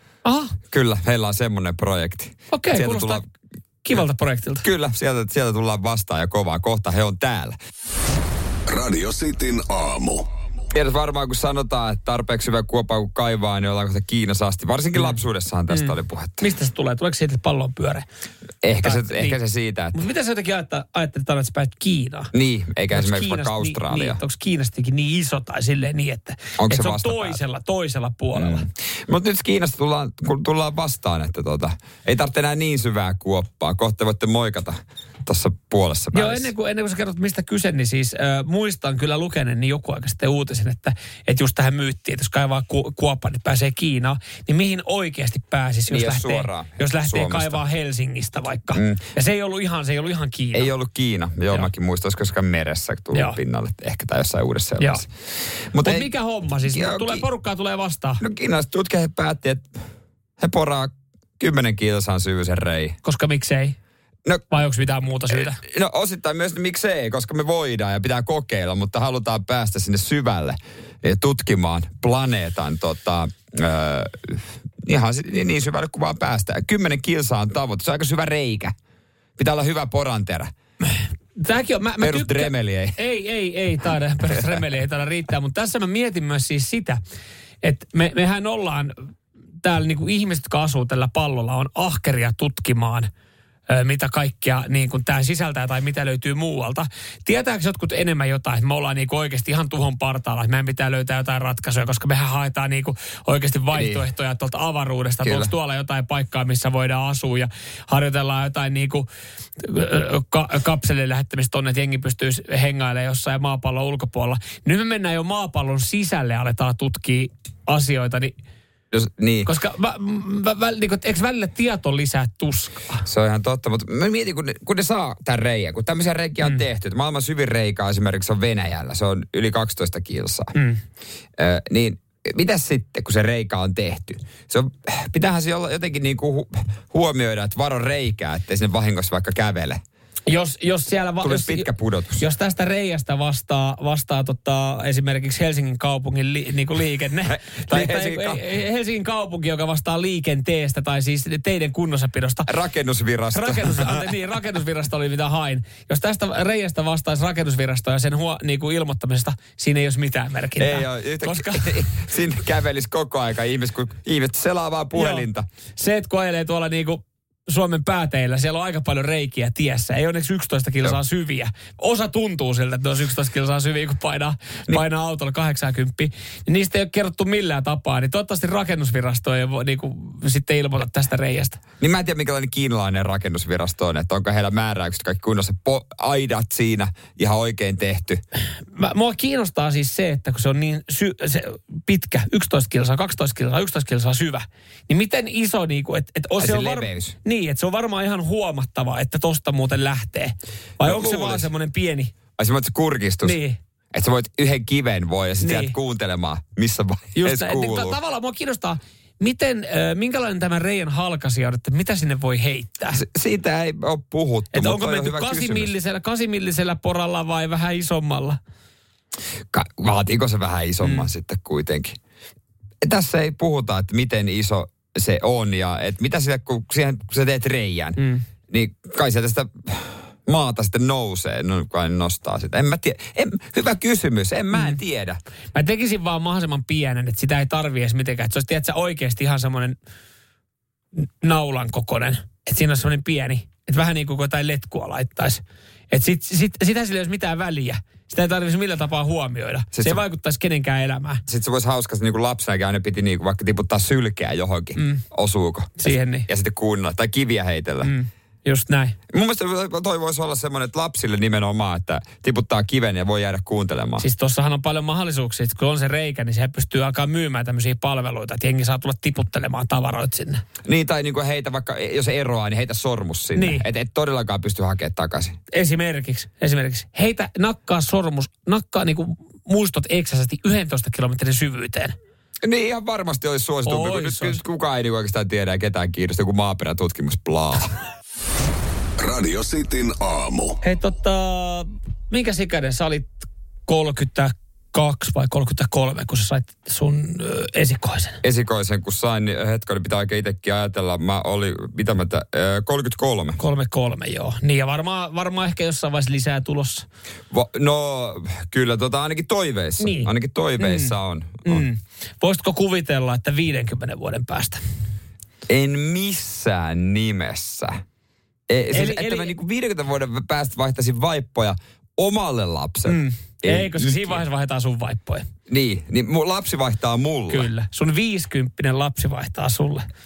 Aha, Kyllä, heillä on semmoinen projekti. okei, Sieltä kuulostaa tullaan- kivalta projektilta. Kyllä, sieltä, sieltä tullaan vastaan ja kovaa. Kohta he on täällä. Radio Cityn aamu. Tiedät varmaan, kun sanotaan, että tarpeeksi hyvä kuopa kun kaivaa, niin ollaan kohta Kiinassa asti. Varsinkin mm. lapsuudessahan tästä mm. oli puhetta. Mistä se tulee? Tuleeko siitä, että pallo on pyöreä? Ehkä, se, Tai- ehkä niin. se siitä, että... Mutta mitä sä jotenkin ajattelet, että sä pääset Kiinaan? Niin, eikä Onks esimerkiksi Kiinasta vaikka Australia. Niin, niin, onko Kiinastakin niin iso tai silleen niin, että, Onko että se se on toisella, toisella puolella? Mm. Mutta nyt Kiinasta tullaan, kun tullaan vastaan, että tota, ei tarvitse enää niin syvää kuoppaa. Kohta voitte moikata tuossa puolessa Joo, ennen kuin, ennen kuin sä kerrot, mistä kyse, niin siis äh, muistan kyllä lukeneen niin joku aika sitten uutisen, että, että just tähän myyttiin, että jos kaivaa ku, kuoppa, niin pääsee Kiinaan, niin mihin oikeasti pääsisi, jos Niin, lähtee, suoraan jos lähtee Suomesta. kaivaa Helsingistä vaikka. Mm. Ja se ei ollut ihan, se ei ollut ihan Kiina. Ei ollut Kiina. Joo, Joo. mäkin muistan, jossain meressä tullut Joo. pinnalle. Ehkä tai jossain uudessa. Mutta Mutta ei- mikä homma siis? Joo, tulee, ki- porukkaa tulee vastaan, No kiinalaiset tutkijat he päätti, että he poraa 10 kilsan syvyisen rei. koska miksei? No, Vai onko mitään muuta syytä? no osittain myös, että miksei, koska me voidaan ja pitää kokeilla, mutta halutaan päästä sinne syvälle ja tutkimaan planeetan tota, ö, ihan niin, niin syvälle kuin vaan päästään. 10 kilsaa on tavoite, se on aika syvä reikä. Pitää olla hyvä poranterä. Tämäkin on, mä, mä tykkään- ei. Ei, ei, ei taida, perus remeli ei taida riittää, mutta tässä mä mietin myös siis sitä, että me, mehän ollaan täällä niin kuin ihmiset, jotka asuu tällä pallolla, on ahkeria tutkimaan mitä kaikkea niin kuin tämä sisältää tai mitä löytyy muualta. Tietääkö jotkut enemmän jotain, että me ollaan niin kuin oikeasti ihan tuhon partaalla, että meidän pitää löytää jotain ratkaisuja, koska mehän haetaan niin kuin oikeasti vaihtoehtoja tuolta avaruudesta, Kyllä. onko tuolla jotain paikkaa, missä voidaan asua ja harjoitellaan jotain niin kuin, ka- kapselin lähettämistä tonne, että jengi pystyy hengailemaan jossain maapallon ulkopuolella. Nyt me mennään jo maapallon sisälle ja aletaan tutkia asioita, niin, Jos, niin. koska vä, vä, vä, niin kuin, eikö välillä tieto lisää tuskaa? Se on ihan totta, mutta mä mietin, kun ne, kun ne saa tämän reijän, kun tämmöisiä reikiä on mm. tehty. että Maailman syvin reikä esimerkiksi on Venäjällä, se on yli 12 kilsaa. Mm. Ö, niin mitäs sitten, kun se reikä on tehty? Se on, pitäähän se olla jotenkin niin kuin hu, huomioida, että varo reikää, ettei sinne vahingossa vaikka kävele. Jos, jos siellä... Va, jos, pitkä pudotus. Jos tästä reiästä vastaa, vastaa tota, esimerkiksi Helsingin kaupungin li, niin kuin liikenne, tai, tai Helsingin kau- Helsingin kaupunki, joka vastaa liikenteestä tai siis teiden kunnossapidosta, Rakennusvirasto. Rakennus, ante, niin, rakennusvirasto oli mitä hain. Jos tästä reiästä vastaisi rakennusvirasto ja sen huo, niin kuin ilmoittamisesta, siinä ei olisi mitään merkintää. ei ole, yhtä, Koska sinne kävelisi koko aika ihmiset, kun ihmiset selaa vaan puhelinta. Joo. se, että kun ajelee tuolla niin kuin Suomen pääteillä siellä on aika paljon reikiä tiessä. Ei onneksi 11 kilsaa syviä. Osa tuntuu siltä, että ne on 11 kilsaa syviä, kun painaa, niin. painaa autolla 80. Niin niistä ei ole kerrottu millään tapaa. Niin toivottavasti rakennusvirasto ei voi niin kuin, sitten ilmoita tästä reiästä. Niin mä en tiedä, minkälainen kiinalainen rakennusvirasto on, että onko heillä määräykset kaikki kunnossa, po- aidat siinä ihan oikein tehty. Mä, mua kiinnostaa siis se, että kun se on niin sy- se pitkä, 11 kilsaa, 12 kilsaa, 11 kilsaa syvä, niin miten iso, niin kuin, että, että Ai se, se on leveys. niin, että se on varmaan ihan huomattava, että tosta muuten lähtee. Vai No onko se vaan semmoinen pieni, Ai se kurkistus. niin. Että sä voit yhden kiven voi ja sitten Niin. niin. kuuntelemaan, missä vaiheessa kuuluu. Ta- tavallaan mua kiinnostaa, miten, äh, minkälainen tämä reijän halkasija on, että mitä sinne voi heittää? S- siitä ei ole puhuttu, Että mutta onko on menty kasimillisellä, kasimillisellä poralla vai vähän isommalla? Ka- vaatiiko se vähän isomman mm. sitten kuitenkin? Tässä ei puhuta, että miten iso se on ja että mitä sille, kun siihen, kun sä teet reijän, mm. niin kai sieltä sitä maata sitten nousee, no kai nostaa sitä. En mä tiedä. En, hyvä kysymys, en mä en Mm. tiedä. Mä tekisin vaan mahdollisimman pienen, että sitä ei tarvi edes mitenkään. Että se olisi tiedätkö, oikeasti ihan semmoinen naulan kokoinen. Että siinä on semmoinen pieni. Että vähän niin kuin kun jotain letkua laittaisi. Että sit, sit, sitä sillä ei olisi mitään väliä. Sitä ei tarvitsisi millään tapaa huomioida. Se, Sit se ei se- vaikuttaisi kenenkään elämään. Sitten se voisi hauskasti niin kuin lapsenakin aina piti niin kuin vaikka tiputtaa sylkeä johonkin. Mm. Osuuko? Siihen niin. Ja sitten kuunnella. Tai kiviä heitellä. Mm. Just näin. Mun mielestä toi voisi olla semmoinen, että lapsille nimenomaan, että tiputtaa kiven ja voi jäädä kuuntelemaan. Siis tossahan on paljon mahdollisuuksia, että kun on se reikä, niin se pystyy alkaa myymään tämmöisiä palveluita, että jengi saa tulla tiputtelemaan tavaroita sinne. Niin, tai niin kuin heitä vaikka, jos eroaa, niin heitä sormus sinne. Niin. Että et todellakaan pysty hakemaan takaisin. Esimerkiksi, esimerkiksi. Heitä nakkaa sormus, nakkaa niinku muistot eksäisesti 11 kilometrin syvyyteen. Niin ihan varmasti olisi suositumpi, kun nyt, kukaan ei niin oikeastaan tiedä ketään kiinnostaa, joku maaperätutkimus blaa. Radio Cityn aamu. Hei tota, minkä ikäinen sä olit 32 vai 33, kun sä sait sun ö, esikoisen? Esikoisen, kun sain, niin hetken pitää oikein itsekin ajatella. Mä olin, mitä mä, tä, ö, 33. 33, joo. Niin ja varmaan, varmaan ehkä jossain vaiheessa lisää tulossa. Va, no, kyllä tota ainakin toiveissa. Niin. Ainakin toiveissa on. on. Mm. Voisitko kuvitella, että 50 vuoden päästä? En missään nimessä. E, siis, Eli- että eli- mä niinku 50 vuoden päästä vaihtaisin vaippoja omalle lapselle. Mm. Ei, koska siinä vaiheessa vaihdetaan sun vaippoja. Niin, niin mun lapsi vaihtaa mulle. Kyllä. Sun 50 lapsi vaihtaa sulle.